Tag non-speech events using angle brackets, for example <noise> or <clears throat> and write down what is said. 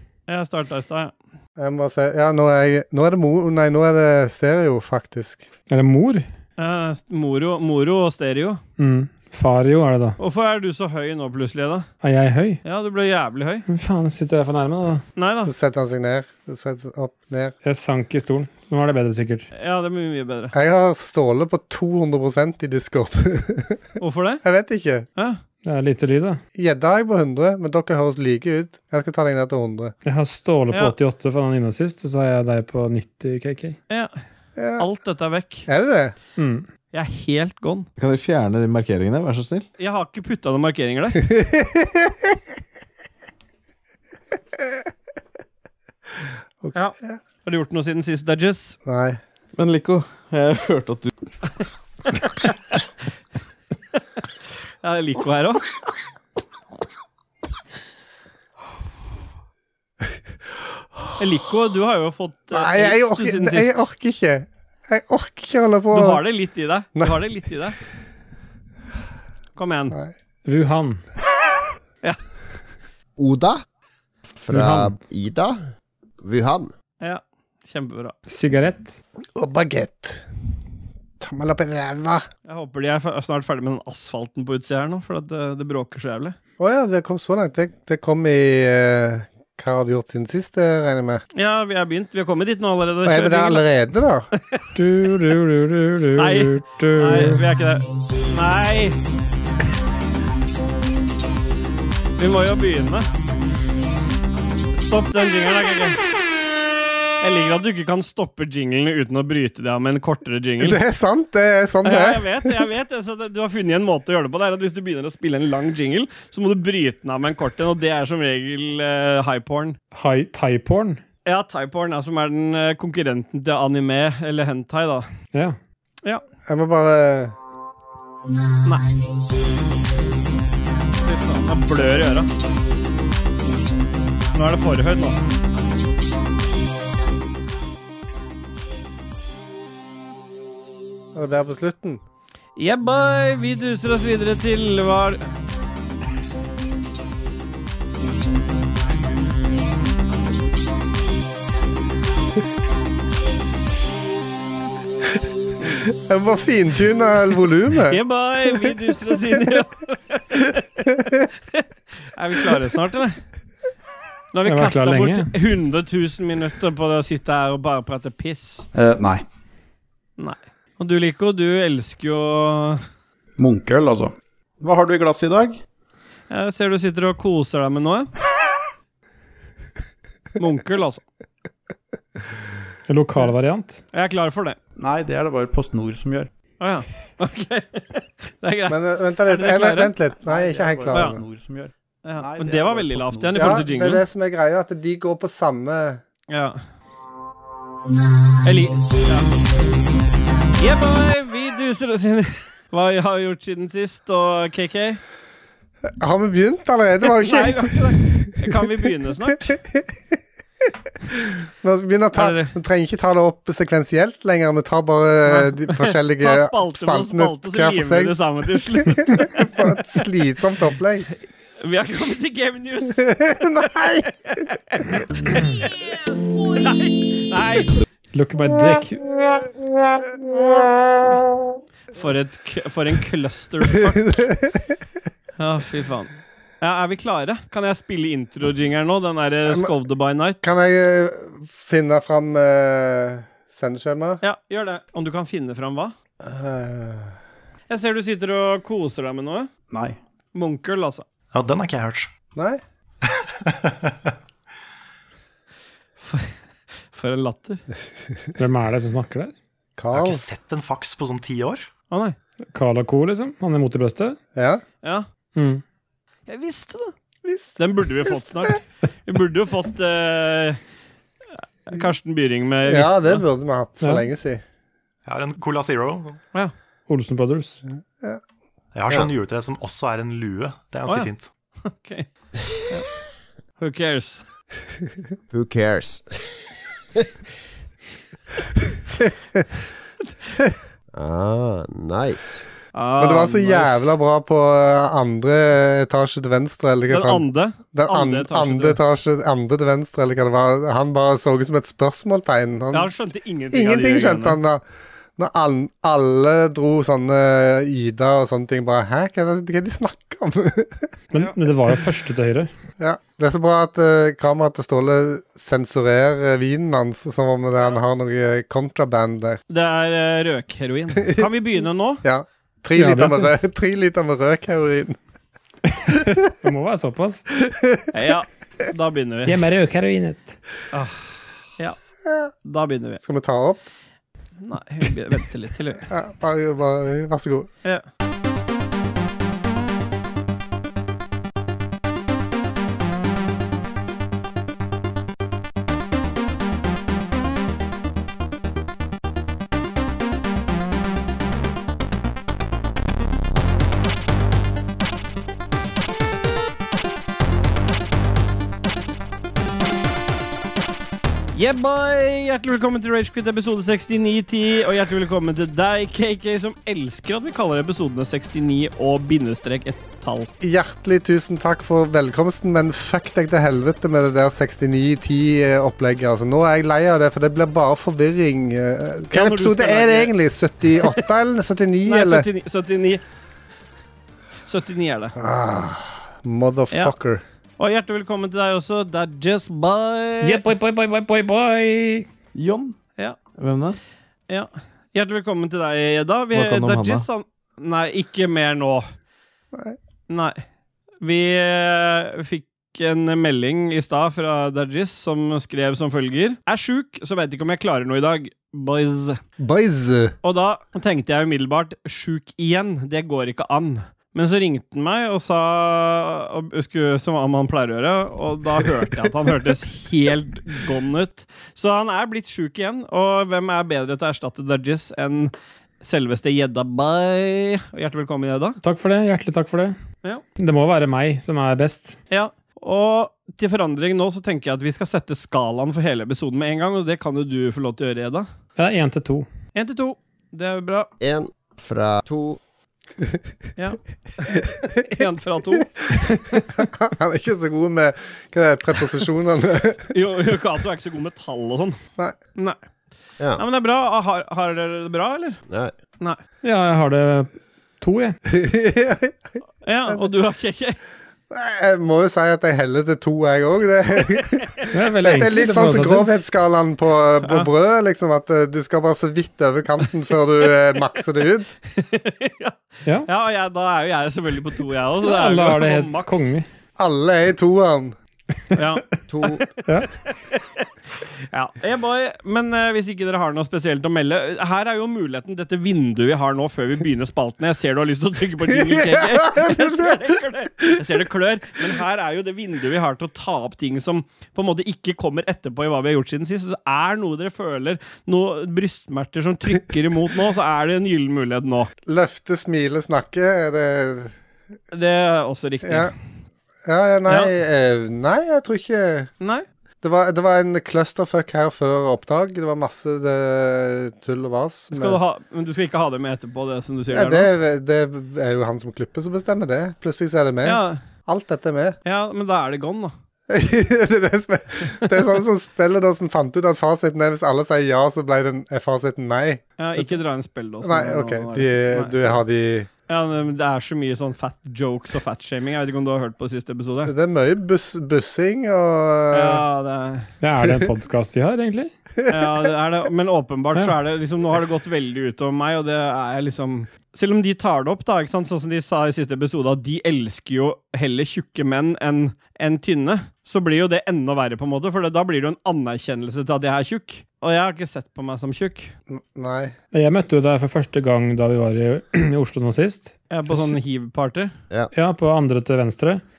Jeg starta i stad, ja. Jeg må bare si Ja, nå er, jeg, nå er det mo... Nei, nå er det stereo, faktisk. Er det mor? Eh, st- Moro, moro og stereo. Mm. Fario er det, da. Hvorfor er du så høy nå plutselig, da? Er jeg høy? Ja, du ble jævlig høy. Hva faen sitter jeg for nærme, da? Nei da. Så setter han seg ned. Så setter han opp, ned. Jeg sank i stolen. Nå er det bedre, sikkert. Ja, det blir mye bedre. Jeg har Ståle på 200 i Discord. <laughs> Hvorfor det? jeg vet ikke. Hæ? Det er lite lyd, da. Gjedda har jeg på 100, men dere høres like ut. Jeg skal ta deg ned til 100. Jeg har Ståle på Ja. 88 for han inne sist, og så har jeg deg på 90 KK. Ja, Ja. alt dette er vekk. Er det det? Mm. Jeg er helt gone. Kan dere fjerne de markeringene, vær så snill? Jeg har ikke putta noen markeringer der. <laughs> Ok. Ja. Har du gjort noe siden sist, Dudges? Nei. Men Lico, jeg hørte at du Ja, jeg liker henne her òg. Eliko, du har jo fått eh, Nei, jeg aids du orker, siden nei, jeg sist. orker ikke. Jeg orker ikke holde på. Du har det litt i deg. Du Nei. har det litt i deg. Kom igjen. Nei. Wuhan. Oda fra Wuhan. Ida Wuhan. Ja, kjempebra. Sigarett. Og bagett. Tommel opp i ræva. Jeg håper de er fe- snart ferdig med den asfalten på utsida her nå, for at det, det bråker så jævlig. Å ja, det kom så langt. Det, det kom i eh, Hva har du gjort siden sist, eh, regner jeg med? Ja, vi er begynt. Vi har kommet dit nå allerede. Nei, Kjør men det er jingle. allerede, da. Du, du, du, du, du, Nei. du. Nei, vi er ikke der. Nei! Vi må jo begynne. Stopp den jingelen. da, Kiki. Jeg liker at du ikke kan stoppe jinglene uten å bryte det av med en kortere jingle. Det er sant. Det er sånn det Ja, er. jeg vet, jeg vet altså, det- Du har funnet en måte å gjøre det på. Det er at Hvis du begynner å spille en lang jingle, så må du bryte den av med en kort en, og det er som regel eh, high porn. Hi- Thai-porn. Ja, thai porn, ja, som er den eh, konkurrenten til anime, eller hentai, da. Ja. Jeg må bare Nei. Fy faen, jeg sånn, blør i øra. Nå er det for høyt, nå. Er det der på slutten? Yeah, boy! Vi duser oss videre til hva Jeg må bare fintune <laughs> volumet. Yeah, boy! Vi duser oss inn i <laughs> Er vi klare snart, eller? Nå har Jeg har vi vært kasta klar lenge. bort 100 000 minutter på å sitte her og bare prate piss. Eh, nei. Nei. Og du, Lico, du elsker jo Munkøl, altså. Hva har du i glasset i dag? Jeg ser du sitter og koser deg med noe. Munkel, altså. Lokal variant. Jeg er klar for det. Nei, det er det bare PostNord som gjør. Å ja. Ok. <laughs> Det er greit. Men eh, vent litt. dere Jeg, klare? vent litt. Nei, jeg er ikke Å, helt klar. ja. PostNord som gjør. Ja, Nei, men det det er var bare veldig på lavt snoren. igjen i Ja, forhold til det er det jinglen. som er greia, at de går på samme Ja. Jeg liker ja. Yeah, boy! Vi duser oss inn i <laughs> hva jeg har gjort siden sist, og KK Har vi begynt allerede? Var jo Nei, vi ikke har ikke det. Kan vi begynne snart? <laughs> Vi begynner å ta, Er det- vi trenger ikke ta det opp sekvensielt lenger. Vi tar bare eh, de forskjellige <laughs> Ta spalte for spaltene spalte, så liksom. hver for rimer vi seg. det sammen til slutt. For et slitsomt <laughs> opplegg. Vi har kommet til Game News. Nei! Nei! Nei. Look at my dick. For, et, k- for en clusterfuck. Ja, fy faen. Ja, er vi klare? Kan jeg spille introjingeren nå? Den derre Skovde by night? Kan jeg eh, finne fram uh, sendeskjemaet? Ja, gjør det. Om du kan finne fram hva? Eh, Jeg ser du sitter og koser deg med noe. Nei. Munkel, altså. Ja, den har ikke jeg hørt. nei? For en latter. Hvem er det som snakker der? Jeg har Carl? ikke sett en faks på sånn ti år. Å nei. Carl og Co., liksom? Han er mot i brøstet? Ja? Ja. Mm. Jeg visste det. Den burde vi fått snart. Vi burde jo fått eh, Karsten Byring med ja, det listene. burde vi hatt for Ja. lenge siden. Jeg har en Cola Zero. Olsen Brothers. Jeg har sånn juletre som også er en lue. Det er ganske Å, ja. fint. Ok. Ja. Who cares? Who <laughs> cares? ah, nice. Ah, Men det var så nice. jævla bra på eh, andre etasje til venstre, eller hva Den faen. andre? Den an- andre etasje andre etasje, andre til venstre, eller hva det var. Han bare så ut som et spørsmålstegn. Han- Ja, han skjønte ingenting. av de Ingenting greiene. skjønte han da. Når an- alle dro sånne Ida og sånne ting, bare Hæ, hva er det hva er det de snakker om? <laughs> Men, men det var jo første til høyre. ja, Det er så bra at uh, kameraet til Ståle sensurerer vinen hans som om det, han har noe kontraband der. Det er eh, røkheroin. Kan vi begynne nå? Ja. Tre Ja, det liter med, rød, <laughs> tre liter med rød heroin. Det må være såpass. Ja, da begynner vi. med <laughs> rødheroinet. Da begynner vi. Skal vi ta opp? Nei, vi be- venter litt til. vi. Ja, bare, bare, vær så god. Ja. Yeah, boy! Hjertelig velkommen til Ragequit episode 6910. Og hjertelig velkommen til deg, KK, som elsker at vi kaller episodene 69 og bindestrek et tall. Hjertelig tusen takk for velkomsten, men fuck deg til helvete med det der 69-10-opplegget. Altså, nå er jeg lei av det, for det blir bare forvirring. Eh, Ja, Hvilken når du episode skal er det lage- egentlig? 78 eller 79? <laughs> Nei, eller? 79. 79. 79 er det. Motherfucker. Og hjertelig velkommen til deg også. Det er Just Bye. boy, boy, boy, boy, boy, boy. John? Ja. Hvem da? Ja. Hjertelig velkommen til deg, Edda. Vi, Hva kan du om det er Hanna? Jess, han- Nei, ikke mer nå. Nei. Vi eh, fikk en melding i stad fra Dajis som skrev som følger Er sjuk, så veit ikke om jeg klarer noe i dag. Boys. Boys. <laughs> Og da tenkte jeg umiddelbart sjuk igjen. Det går ikke an. Men så ringte han meg og sa og skulle, som om han pleier å gjøre, og da hørte jeg at han hørtes helt gone ut. Så han er blitt sjuk igjen, og hvem er bedre til å erstatte Dudges enn selveste Gjedda Bay? Og Hjertelig velkommen, Gjedda. Takk for det. Hjertelig takk for det. Ja. Det må være meg som er best. Ja, og til forandring nå så tenker jeg at vi skal sette skalaen for hele episoden med en gang, og det kan jo du få lov til å gjøre, Gjedda. Ja, det er én til to. Én til to. Det er jo bra. Én fra to Ja. <laughs> Én fra to. Han er ikke så god med hva det er, preposisjonene. <laughs> Jo, Yokato er ikke så god med tall og sånn. Nei. Nei. Ja. Nei, men det er bra. Ah, Har, har dere det bra, eller? Nei. Nei. Ja, jeg har det to, jeg. Ja, og du har KK? jeg må jo si at jeg heller til to, jeg òg. Det, Det er veldig det er enkelt litt å forholde sånn som seg til. grovhetsskalaen på, på brød. liksom At eh, du skal bare så vidt over kanten før du eh, makser det ut. Ja. Ja, og jeg, da er jo jeg selvfølgelig på to, jeg òg. Alle har det helt konge. Alle er i toeren. Ja. To Ja. Hey boy. Men eh, hvis ikke dere har noe spesielt å melde Her er jo muligheten, dette vinduet vi har nå før vi begynner spalten. Jeg ser du har lyst til å <laughs> trykke på jingle, KK. <laughs> Jeg ser det klør. Jeg ser det klør. Men her er jo det vinduet vi har til å ta opp ting som på en måte ikke kommer etterpå i hva vi har gjort siden sist. Så det er noe dere føler, noe brystsmerter som trykker imot nå, så er det en gyllen mulighet nå. Løfte, smile, snakke. Er det Det er også riktig. Ja. Ja, ja, nei, Ja. eh, nei, jeg tror ikke Nei? det var, det var en clusterfuck her før opptak. Det var masse det, tull og vas. Skal du ha, men du skal ikke ha det med etterpå, det som du sier ja, det, der nå? er- det er jo han som klipper som bestemmer det. Plutselig så er det med. Ja, Alt dette er med. ja, men da er det gone, da. det, er det, som er, det er sånn som spilledåsen fant ut at fasiten er hvis alle sier ja, så ble den, er fasiten nei. Ja, ikke dra inn spilledåsen. Nei, nå, OK. nå, De, nei. du har de Ja, men Det er så mye sånn fat jokes og fatshaming. Jeg vet ikke om du har hørt på siste episode? Det er mye buss, bussing og Ja, det er, Ja, er det en podkast de har, egentlig? ja, det er det. Men åpenbart Ja. så er det liksom Nå har det gått veldig utover meg, og det er liksom Selv om de tar det opp, da, ikke sant? sånn som de sa i siste episode, at de elsker jo heller tjukke menn enn enn tynne, så blir jo det enda verre, på en måte. For det, da blir det jo en anerkjennelse til at jeg er tjukk. Og jeg har ikke sett på meg som tjukk. Nei. Jeg møtte jo deg for første gang da vi var i, <clears throat> i Oslo nå sist. Jeg er på sånn hiv-party. Ja, på andre til venstre.